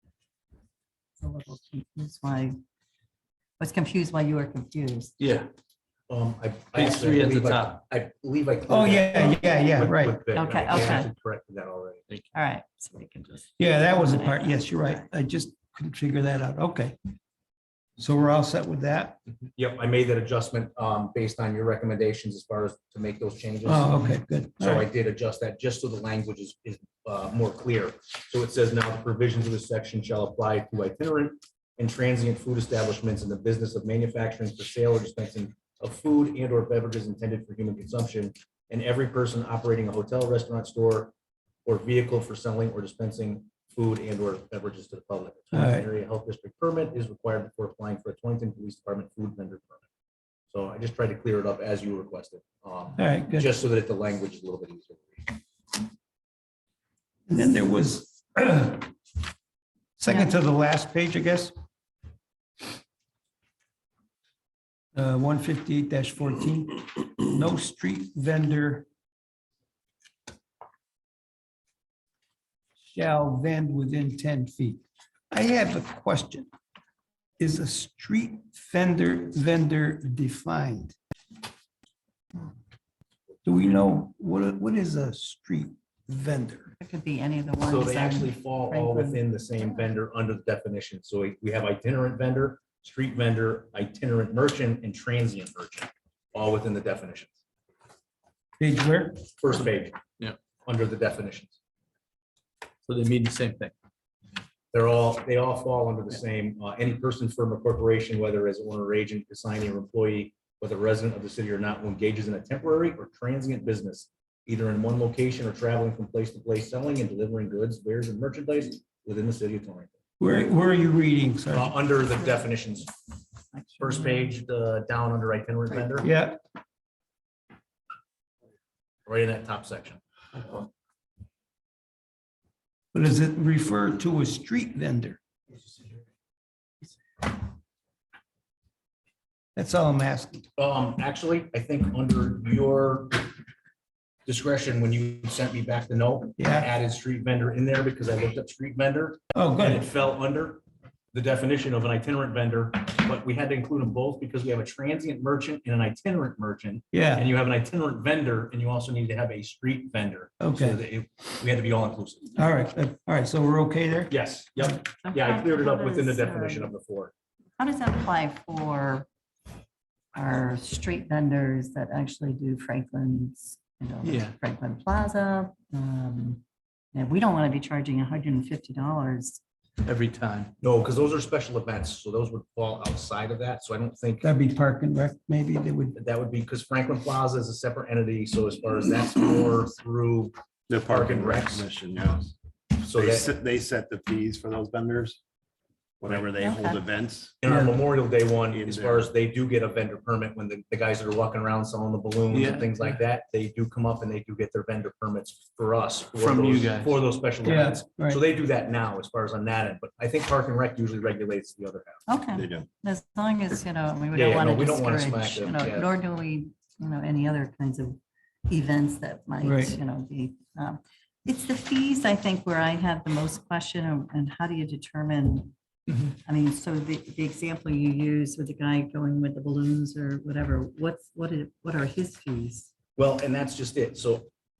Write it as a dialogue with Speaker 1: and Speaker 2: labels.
Speaker 1: a little confused why, was confused why you were confused.
Speaker 2: Yeah.
Speaker 3: Um, I. I
Speaker 2: Page
Speaker 3: actually
Speaker 2: three at the
Speaker 3: believe I-
Speaker 2: top.
Speaker 3: I believe I. cleared
Speaker 4: Oh,
Speaker 3: that
Speaker 4: yeah,
Speaker 3: up
Speaker 4: yeah, yeah,
Speaker 3: with-
Speaker 4: right.
Speaker 3: with the-
Speaker 1: Okay,
Speaker 3: I
Speaker 1: okay.
Speaker 3: actually Corrected that already.
Speaker 1: All right, so we can just,
Speaker 4: Yeah, that was a part. Yes, you're right. I just couldn't figure that out. Okay. So we're all set with that?
Speaker 3: Yep, I made that adjustment, um, based on your recommendations as far as to make those changes.
Speaker 4: Oh, okay, good. All
Speaker 3: So I
Speaker 4: right.
Speaker 3: did adjust that just so the language is, is uh, more clear. So it says now the provisions of this section shall apply to itinerant and transient food establishments in the business of manufacturing for sale or dispensing of food and or beverages intended for human consumption. And every person operating a hotel, restaurant, store, or vehicle for selling or dispensing food and or beverages to the public. A
Speaker 4: All right.
Speaker 3: Area health district permit is required before applying for a Torrington Police Department food vendor permit. So I just tried to clear it up as you requested. Um,
Speaker 4: All right, good.
Speaker 3: just so that the language is a little bit easier.
Speaker 4: And then there was second to the last page, I guess. Uh, one fifty-eight fourteen, no street vendor shall vend within ten feet. I have a question. Is a street vendor, vendor defined? Do we know what, what is a street vendor?
Speaker 1: it could be any of the ones.
Speaker 3: So they
Speaker 1: on-
Speaker 3: actually fall all
Speaker 1: Franklin.
Speaker 3: within the same vendor under the definition. So we- we have itinerant vendor, street vendor, itinerant merchant, and transient merchant, all within the definitions.
Speaker 4: Page where?
Speaker 3: First page.
Speaker 2: Yeah.
Speaker 3: Under the definitions.
Speaker 2: So they mean the same thing.
Speaker 3: They're all, they all fall under the same, uh, any person, firm, or corporation, whether as owner or agent, assignee, or employee, whether resident of the city or not, who engages in a temporary or transient business, either in one location or traveling from place to place, selling and delivering goods, wares, and merchandise within the city of Torrington.
Speaker 4: Where, where are you reading,
Speaker 3: Uh,
Speaker 4: sir?
Speaker 3: under the definitions, first page, the down under itinerant vendor,
Speaker 4: Yeah,
Speaker 3: right in that top section.
Speaker 4: but does it refer to a street vendor? That's all I'm asking.
Speaker 3: Um, actually, I think under your discretion, when you sent me back the note, I
Speaker 4: Yeah,
Speaker 3: added street vendor in there because I looked up street vendor
Speaker 4: oh,
Speaker 3: and it
Speaker 4: good.
Speaker 3: fell under the definition of an itinerant vendor, but we had to include them both because we have a transient merchant and an itinerant merchant.
Speaker 4: Yeah,
Speaker 3: And you have an itinerant vendor and you also need to have a street vendor. So
Speaker 4: okay.
Speaker 3: that it- We had to be all inclusive.
Speaker 4: All right, good. all right, so we're okay there?
Speaker 3: Yes, yep.
Speaker 1: So
Speaker 3: Yeah, I
Speaker 1: how-
Speaker 3: cleared it
Speaker 1: how
Speaker 3: up within the
Speaker 1: does, um,
Speaker 3: definition of the four.
Speaker 1: How does that apply for our street vendors that actually do Franklin's, you know,
Speaker 2: Yeah.
Speaker 1: Franklin Plaza? um, And we don't want to be charging hundred and fifty dollars.
Speaker 2: Every time.
Speaker 3: No, because those are special events, so those would fall outside of that, so I don't think
Speaker 4: That'd be parking, rec, maybe they would,
Speaker 3: that that would be, because Franklin Plaza is a separate entity, so as far as that's more through,
Speaker 5: The
Speaker 3: Park
Speaker 5: Park
Speaker 3: and
Speaker 5: and Rec
Speaker 3: Recs.
Speaker 5: Commission, yes.
Speaker 3: so
Speaker 5: They
Speaker 3: that
Speaker 5: set, they set the fees for those vendors, whenever they hold
Speaker 1: Okay.
Speaker 5: events.
Speaker 3: in our Memorial Day one,
Speaker 5: In
Speaker 3: as
Speaker 5: there.
Speaker 3: far as they do get a vendor permit, when the, the guys that are walking around selling the balloons
Speaker 2: Yeah,
Speaker 3: and things like that, they do come up and they do get their vendor permits for us. for
Speaker 2: From you
Speaker 3: those-
Speaker 2: guys.
Speaker 3: For those special
Speaker 4: yeah,
Speaker 3: events.
Speaker 4: right.
Speaker 3: So they do that now, as far as on that end, but I think Park and Rec usually regulates the other half.
Speaker 1: Okay,
Speaker 5: They do.
Speaker 1: as long as, you know, we
Speaker 3: Yeah,
Speaker 1: don't
Speaker 3: yeah, no,
Speaker 1: want
Speaker 3: we
Speaker 1: to
Speaker 3: don't wanna
Speaker 1: discourage,
Speaker 3: smack
Speaker 1: you
Speaker 3: them,
Speaker 1: know,
Speaker 3: yeah.
Speaker 1: nor do we, you know, any other kinds of events that might,
Speaker 4: Right.
Speaker 1: you know, be. um, It's the fees, I think, where I have the most question and- and how do you determine?
Speaker 3: Mm-hmm.
Speaker 2: Mhm.
Speaker 1: I mean, so the, the example you use with the guy going with the balloons or whatever, what's, what is, what are his fees?
Speaker 3: Well, and that's just it. So